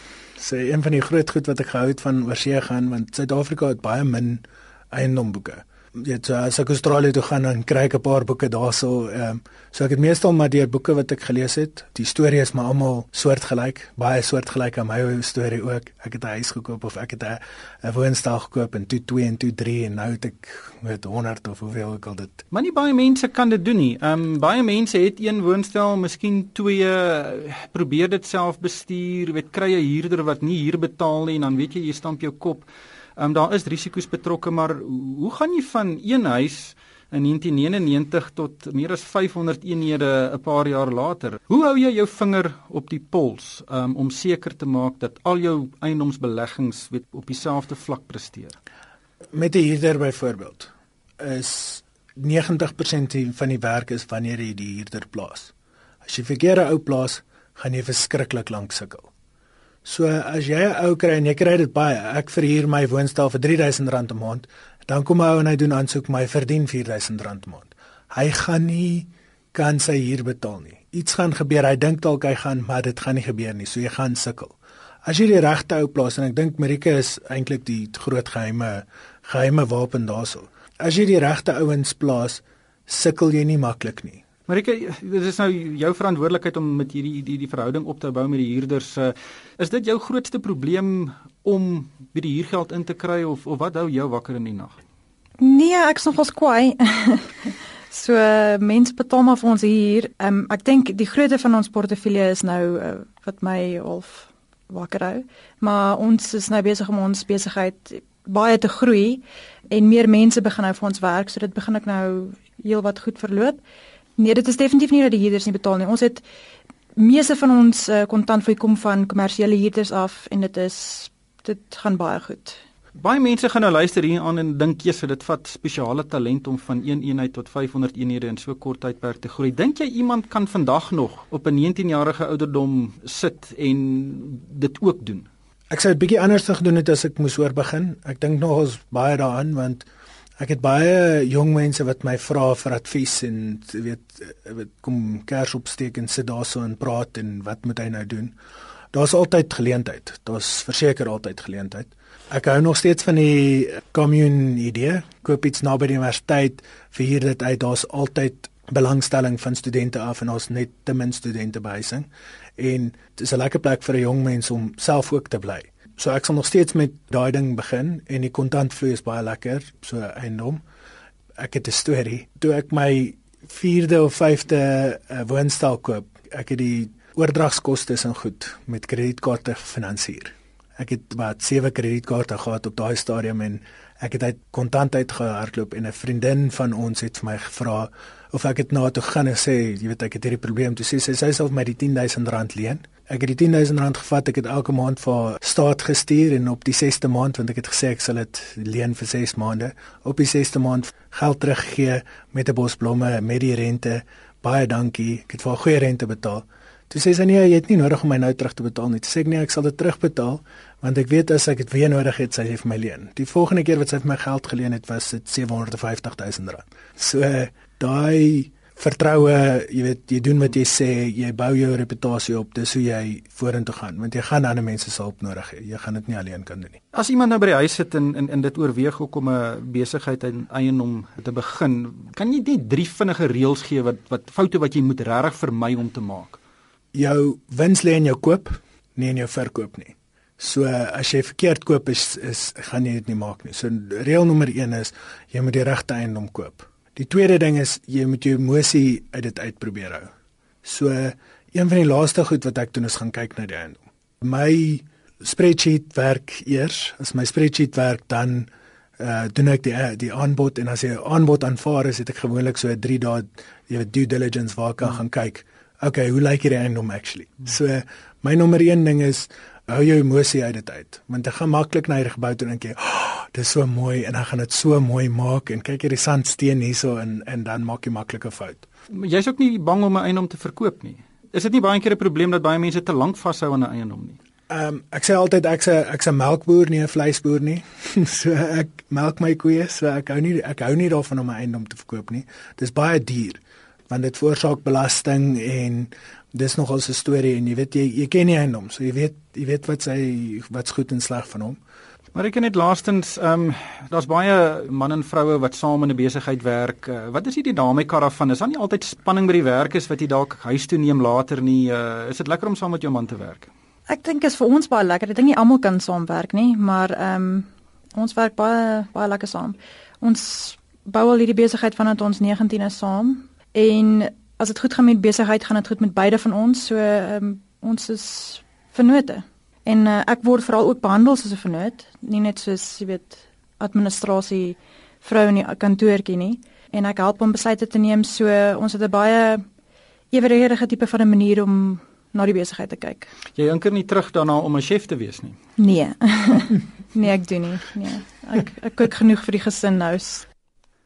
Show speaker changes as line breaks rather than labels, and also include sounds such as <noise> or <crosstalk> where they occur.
sê een van die groot goed wat ek gehou het van oorsee gaan want Suid-Afrika het baie min eiendomboeke weet so as ek Australië toe gaan dan kry ek 'n paar boeke daarso. Ehm um, so ek het meestal maar deur boeke wat ek gelees het. Die storie is maar almal soortgelyk, baie soortgelyk aan my storie ook. Ek het 'n huis gekoop of ek het 'n woonstel gekoop en toe 2 en toe 3 en nou het ek met 100 of hoeveel ek al dit.
Maar nie baie mense kan dit doen nie. Ehm um, baie mense het een woonstel, miskien twee, probeer dit self bestuur, weet kry 'n huurder wat nie huur betaal nie en dan weet jy jy stamp jou kop. Ehm um, daar is risiko's betrokke, maar hoe gaan jy van een huis in 1999 tot meer as 500 eenhede 'n paar jaar later? Hoe hou jy jou vinger op die pols um, om seker te maak dat al jou eiendomsbeleggings weet op dieselfde vlak presteer?
Met 'n huurder byvoorbeeld is 90% van die werk is wanneer jy die huurder plaas. As jy verkeerde ou plaas, gaan jy verskriklik lank sukkel. So as jy 'n ou kry en jy kry dit baie, ek verhuur my woonstel vir R3000 'n maand, dan kom 'n ou en hy doen aansoek my verdien R4000 'n maand. Hy gaan nie kan sy huur betaal nie. Iets gaan gebeur, hy dink dalk hy gaan, maar dit gaan nie gebeur nie. So jy gaan sukkel. As jy die regte ou plaas en ek dink Marika is eintlik die groot geheime geheime wapen daarso. As jy die regte ouens plaas, sukkel jy nie maklik nie.
Marika, dit is nou jou verantwoordelikheid om met hierdie die die verhouding op te bou met die huurders. Uh, is dit jou grootste probleem om by die huurgeld in te kry of of wat hou jou wakker in die nag?
Nee, ek's nogals kwaai. <laughs> so mense betaal maar vir ons hier. Um, ek dink die grootte van ons portefeulje is nou uh, wat my half wakker hou. Maar ons is nou besig om ons besigheid baie te groei en meer mense begin nou vir ons werk, so dit begin ek nou heelwat goed verloop. Nee, dit is definitief nie dat die huurders nie betaal nie. Ons het meeste van ons uh, kontantvloei kom van kommersiële huurders af en dit is dit gaan baie goed.
Baie mense gaan nou luister hier aan en dink jy dit vat spesiale talent om van 1 eenheid tot 500 eenhede in so kort tydperk te groei. Dink jy iemand kan vandag nog op 'n 19-jarige ouderdom sit en dit ook doen?
Ek sou dit bietjie anders gedoen het as ek moes oor begin. Ek dink nog ons baie daaraan want Ek het baie jong mense wat my vra vir advies en weet weet kom kers opsteek en sit daarso en praat en wat moet hy nou doen? Daar's altyd geleentheid. Daar's verseker altyd geleentheid. Ek hou nog steeds van die commune idee. Koop iets naby die universiteit, verhuur dit uit. Daar's altyd belangstelling van studente af en ons net te min studente behuising. En dit is 'n lekker plek vir 'n jong mens om self ook te bly. So ek sal nog steeds met daai ding begin en die kontantvloei is baie lekker, so eiendom. Ek het 'n storie. Toe ek my 4de of 5de uh, woonstel koop, ek het die oordragskoste in goed met kredietkaarte gefinansier. Ek het wat sewe kredietkaarte gehad op daai stadium en ek het uit kontant uitgehardloop en 'n vriendin van ons het vir my gevra of ek dit na toe gaan en sê, jy weet ek het hierdie probleem. Toe sê sy sy sal my die 10000 rand leen. Ek het die 10000 rand gevat, ek het elke maand vir staat gestuur en op die 6ste maand want ek het gesê ek sal dit leen vir 6 maande, op die 6ste maand geld teruggee met 'n bos blomme met die rente. Baie dankie. Ek het vir 'n goeie rente betaal. Toe sê sy nee, jy het nie nodig om my nou terug te betaal nie. Toe sê ek nee, ek sal dit terugbetaal want ek weet as ek dit weer nodig het, sy het vir my leen. Die volgende keer wat sy vir my geld geleen het, was dit 750000 rand. So daai vertroue, jy weet, jy doen wat jy sê, jy bou jou reputasie op, dis hoe jy vorentoe gaan, want jy gaan ander mense se hulp nodig hê. Jy gaan dit nie alleen kan doen nie.
As iemand nou by die huis sit en en, en dit oorweeg om 'n besigheid in eiendom te begin, kan jy net drie vinnige reëls gee wat wat foute wat jy moet regtig vermy om te maak?
Jou wins lê in jou koop, nie in jou verkoop nie. So as jy verkeerd koop is is gaan jy dit nie maak nie. So reël nommer 1 is jy moet die regte eiendom koop. Die tweede ding is jy moet jou emosie uit dit uitprobeer hou. So een van die laaste goed wat ek doen is gaan kyk na die eiendom. My spreadsheet werk eers. As my spreadsheet werk dan uh doen ek die die aanbod en as jy aanbod aanvaar is, het ek gewoonlik so 'n 3 dae jy weet due diligence waar ek hmm. gaan kyk. Okay, hoe lyk hierdie eiendom actually? Hmm. So my nommer 1 ding is hou jou emosie uit dit uit. Want dit gaan maklik na hierdie gebou toe dink jy, oh, dis so mooi en dan gaan dit so mooi maak en kyk hierdie sandsteen hierso en en dan maak jy maklike fout.
Jy's ook nie bang om 'n eiendom te verkoop nie. Is dit nie baie keer 'n probleem dat baie mense te lank vashou aan 'n eiendom nie?
Ehm um, ek sê altyd ek's 'n ek's 'n melkboer nie 'n vleisboer nie. <laughs> so ek melk my koeie, so ek hou nie ek hou nie daarvan om 'n eiendom te verkoop nie. Dis baie duur want dit veroorsaak belasting en dis nogal 'n storie en jy weet jy jy ken nie eiendom, so jy weet jy weet wat sy wat's goed en sleg van hom.
Maar ek net laastens, ehm um, daar's baie man en vroue wat saam in 'n besigheid werk. Uh, wat is die dinamika daarvan? Is daar nie altyd spanning by die werk is wat jy dalk huis toe neem later nie? Uh, is dit lekker om saam met jou man te werk?
Ek dink is vir ons baie lekker. Ek dink nie almal kan saamwerk nie, maar ehm um, ons werk baie baie lekker saam. Ons bou al hierdie besigheid vanaf ons 19 is saam en as dit goed gaan met besigheid, gaan dit goed met beide van ons. So ehm um, ons is vennote. En uh, ek word veral ook behandel soos 'n vernoot, nie net soos jy weet administrasie vrou in die kantoortjie nie. En ek help hom besluite te neem. So ons het 'n baie eweredige tipe van 'n manier om na die besigheid te kyk.
Jy dink nie terug daarna om 'n chef te wees nie.
Nee. <laughs> nee, ek doen nie. Nee. Ek ek kook genoeg vir die gesin nou.